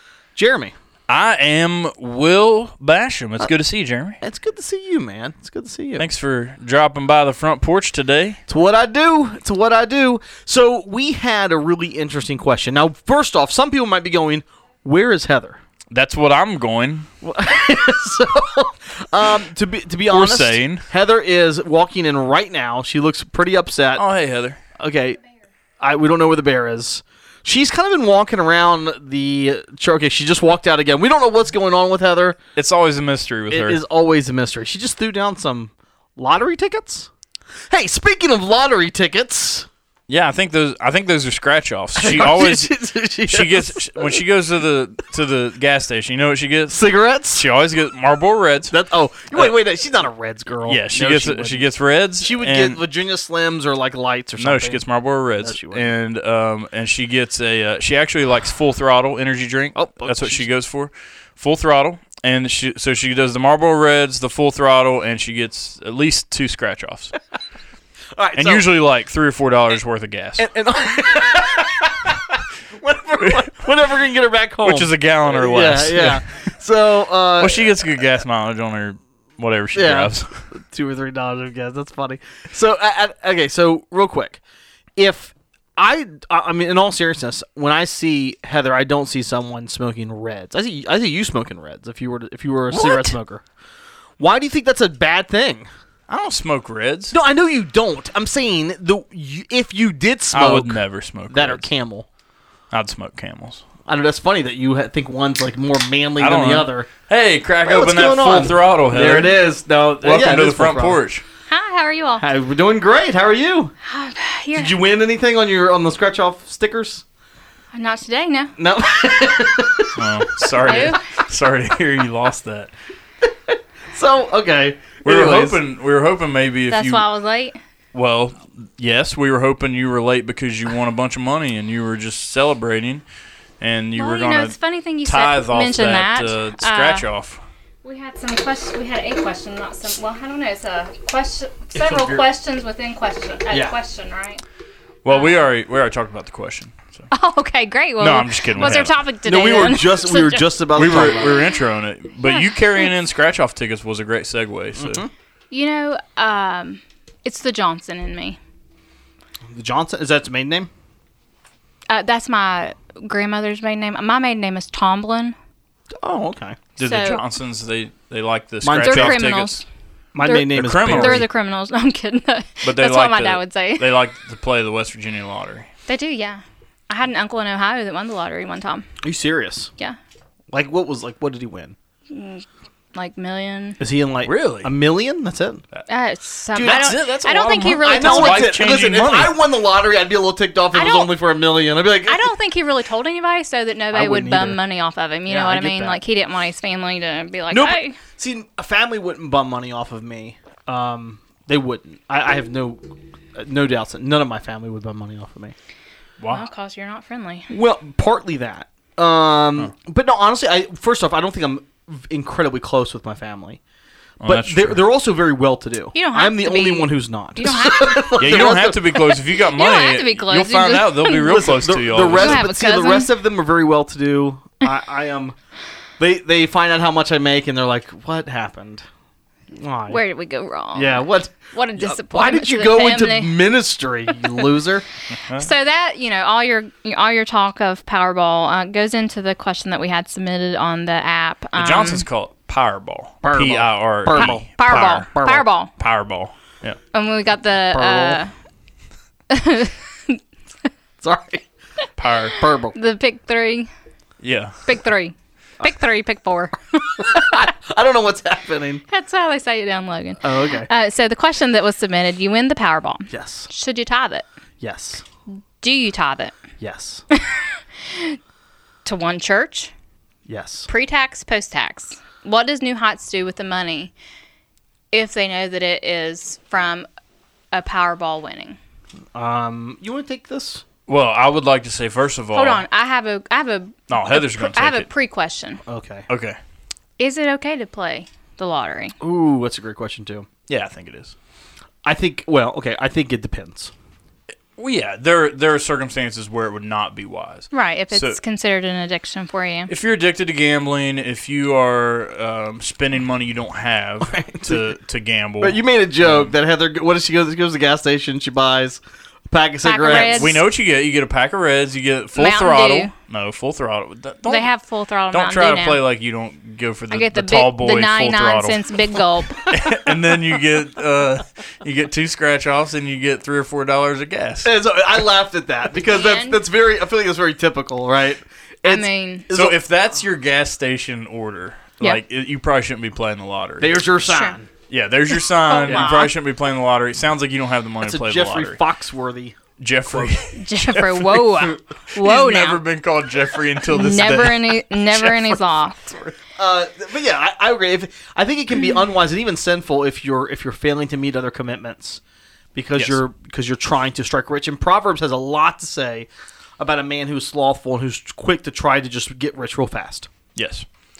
Jeremy. I am Will Basham. Uh, It's good to see you, Jeremy. It's good to see you, man. It's good to see you. Thanks for dropping by the front porch today. It's what I do. It's what I do. So, we had a really interesting question. Now, first off, some people might be going, Where is Heather? That's what I'm going. so, um, to be to be honest, sane. Heather is walking in right now. She looks pretty upset. Oh, hey, Heather. Okay, I we don't know where the bear is. She's kind of been walking around the. Okay, she just walked out again. We don't know what's going on with Heather. It's always a mystery with It is her. always a mystery. She just threw down some lottery tickets. Hey, speaking of lottery tickets, yeah, I think those. I think those are scratch offs. She always she gets when she goes to the to the gas station. You know what she gets? cigarettes. She always gets Marlboro Reds. that, oh, wait, wait, wait, she's not a Reds girl. Yeah, she No, gets she, wouldn't. gets Reds. She would and- get Virginia Slims or like lights or something. No, she gets Marlboro Reds, she wouldn't. and um, and she gets a uh, she actually likes Full Throttle energy drink. Oh, oh, that's what she she's- goes for, Full Throttle, and she so she does the Marlboro Reds, the Full Throttle, and she gets at least two scratch offs, All right, and so- usually like three or four dollars worth of gas, and whenever, whenever we can get her back home, which is a gallon or less. Yeah, yeah. so uh, well, she gets good gas mileage on her whatever she Yeah. drives. two or three dollars of gas. That's funny. So I, I, okay, so real quick, if I, I I mean, in all seriousness, when I see Heather, I don't see someone smoking reds. I see, I see you smoking reds. If you were, to, if you were a cigarette smoker, why do you think that's a bad thing? I don't smoke Reds. No, I know you don't. I'm saying the you, if you did I would smoke never smoke that or Reds. Camel. I'd smoke Camels. I know that's funny that you ha- think one's like more manly I than don't the know. other. Hey, crack What's open that going Full on? Throttle. Heather. There it is. No, Welcome yeah, it to the is front Full Throttle. porch. Hi, how are you all? Hi, we're doing great. How are you? Here. Did you win anything on your on the scratch off stickers? Not today, no. No. Oh, sorry, to, sorry to hear you lost that. so okay, We were Anyways. hoping, we were hoping maybe if That's you, why I was late. well, yes, we were hoping you were late because you won a bunch of money and you were just celebrating, and you well, were you know, gonna it's a funny thing you said, tithe off mentioned that, that. Uh, scratch Uh, off. we had some questions. We had a question, not some. Well, I don't know. It's a question. one Several of your- questions within question. A Yeah. question, right? Well, we already we already talked about the question. So. Oh, okay, great. Well, No, I'm just kidding. What's We our haven't. topic today? no, we were then? just we So were ju- just about We to were talk about we it. were introing it, but you carrying in scratch off tickets was a great segue. So You know, um, it's the Johnson in me. Johnson. Is that its main name? Uh, that's my grandmother's maiden name. My maiden name is Tomlin. Oh, okay. did the So- Johnsons they they like the Mine's- scratch They're off criminals. tickets, My They're- main name They're is criminals. They're Barry. the criminals. I'm kidding. but they that's like what my the- dad would say. They like to play the West Virginia lottery. They do, yeah. I had an uncle in Ohio that won the lottery one time. Are you serious? Yeah. Like, what was like? What did he win? Like million. Is he in like Really? a million? That's it. Uh, it's some, Dude, I that's don't, it, that's a I don't lot of think he money. really I know told it's- me. it. life-changing Listen, if money. I won the lottery, I'd be a little ticked off if it I was don't- only for a million. I'd be like, I don't think he really told anybody so that nobody would wouldn't bum either. money off of him. You Yeah, know what I I, get mean? that. Like he didn't want his family to be like, Nope. hey. See, a family wouldn't bum money off of me. Um, they wouldn't. I, I have no, uh, no doubts that none of my family would bum money off of me. Well, cause you're not friendly. Well, partly that. Um, but no, honestly, I first off, I don't think I'm v- incredibly close with my family. but Oh, that's they're, true. they're also very well to do. You don't have I'm the to only be- one who's not. You don't have to. Yeah, you don't have to be close. If you got money, don't have to be close. you'll You find just- out they'll be real close the, to you. the all rest, have but a see, the cousin? rest of them are very well to do. I, I am. They they find out how much I make and they're like, "What happened? Why? Where did we go wrong? Yeah, what? What a disappointment. Why did to you the go family. into ministry, you loser? So that you know, all your all your talk of Powerball uh, goes into the question that we had submitted on the app. The Um, Johnsons call it Powerball. Powerball. P I R E. Powerball. Powerball. Power- Powerball. Powerball. Yeah. And we got the uh, Pearl. Sorry, Power. purple. the pick three, Yeah. pick three, pick three, pick four. I don't know what's happening. That's how they say it down Logan. Oh, okay. Uh, so the question that was submitted: You win the Powerball. yes, Should you tithe it? yes, Do you tithe it yes, to one church, yes. pre-tax, post-tax? What does New Heights do with the money if they know that it is from a Powerball winning? Um, you want to take this? Well, I would like to say first of all. Hold on, I have a, I have a, No, Heather's going to I have take a it. pre-question. Okay. Okay. Is it okay to play the lottery? Ooh, that's a great question too. Yeah, I think it is. I think. Well, okay. I think it depends. Well, yeah, there there are circumstances where it would not be wise. Right, if it's So- considered an addiction for you. If you're addicted to gambling, if you are um, spending money you don't have to to gamble, But you made a joke that Heather. What does she go? She goes to the gas station. She buys a pack of Pack of cigarettes. Reds. we know what you get. You get a pack of Reds. You get full Mountain throttle. Dew. No, full throttle. Th- Don't, they have full throttle. Don't Mountain try Dew to now. play like you don't go for the, I get the, the, tall big, boy the full 99 throttle, cents big gulp. and then you get uh, you get two scratch offs, and you get three or four dollars of gas. And so I laughed at that because that's And- that's very. I feel like that's very typical, right? I It's- mean, So if that's your gas station order, Yeah. like it, you probably shouldn't be playing the lottery. there's your sign. yeah, there's your sign. Oh, wow. You probably shouldn't be playing the lottery. It sounds like you don't have the money It's to a play Jeffrey the lottery. Foxworthy. Jeffrey. Jeffrey, whoa, whoa He's never now. been called Jeffrey until this Never day. any, never any's off. Uh, but yeah, I, I agree. If, I think it can be unwise and even sinful if you're if you're failing to meet other commitments because Yes. you're because you're trying to strike rich. And Proverbs has a lot to say about a man who's slothful and who's quick to try to just get rich real fast. Yes.